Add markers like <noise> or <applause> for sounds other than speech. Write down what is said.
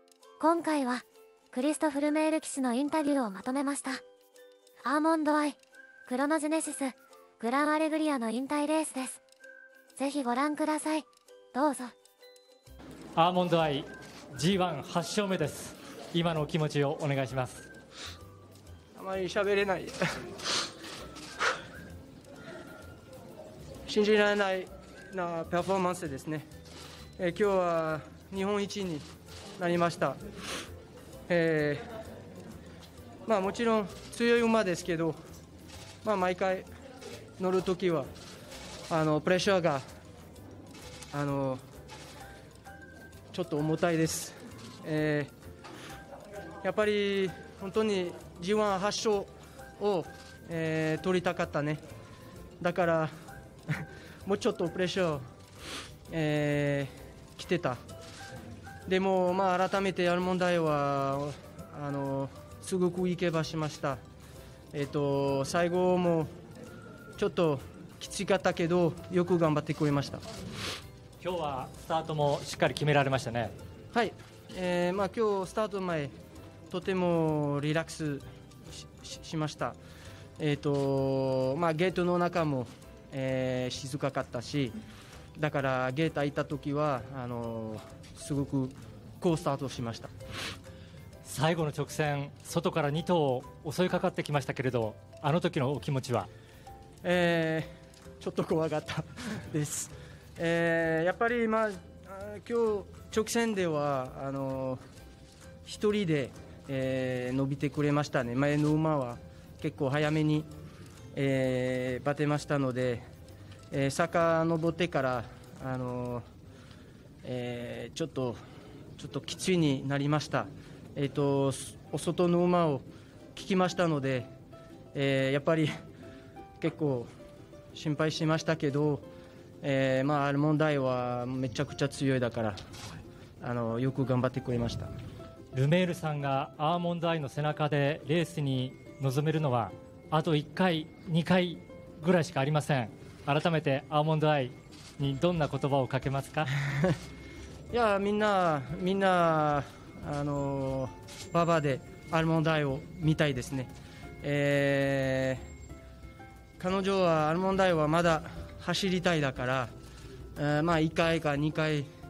今回は、クリストフルメール騎士のインタビューをまとめました。アーモンドアイ、クロノジェネシス、グランアレグリアの引退レースです。ぜひご覧ください。どうぞ。アーモンドアイ G18 勝目です今のお気持ちをお願いしますあまり喋れない <laughs> 信じられないなパフォーマンスですね、えー今日は日本一になりました、えーまあ、もちろん強い馬ですけど、まあ、毎回乗るときはあのプレッシャーがあのちょっと重たいです、えーやっぱり本当に G1 発勝を、えー取りたかったね、だから <laughs> もうちょっとプレッシャー、えー来てた、でも、まあ、改めてやる問題はあのすごくいい競馬しました、えー、と最後もちょっときつかったけど、よく頑張ってくれました。今日はスタートもしっかり決められましたね。はい、えーまあ今日スタート前、とてもリラックスしました、えーとまあ、ゲートの中も、えー静かかったし、だからゲート開いた時はあのすごく好スタートしました。最後の直線外から2頭襲いかかってきましたけれどあの時のお気持ちは？えーちょっと怖かったです、えーやっぱり、まあ、今日直線ではあの一人で、えー伸びてくれましたね、前の馬は結構早めに、えーバテましたので、えー坂登ってからあの、えーちょっとちょっときついになりました、えー、とお外の馬を聞きましたので、えーやっぱり結構心配しましたけど、えーまあ、ある問題はめちゃくちゃ強いだからあのよく頑張ってくれました。ルメールさんがアーモンドアイの背中でレースに臨めるのはあと1回、2回ぐらいしかありません。改めてアーモンドアイにどんな言葉をかけますか？<laughs> いやみんなみんなあの馬場でアルモンダイを見たいですね、えー彼女はアルモンダイはまだ走りたいだから、えーまあ1回か2回、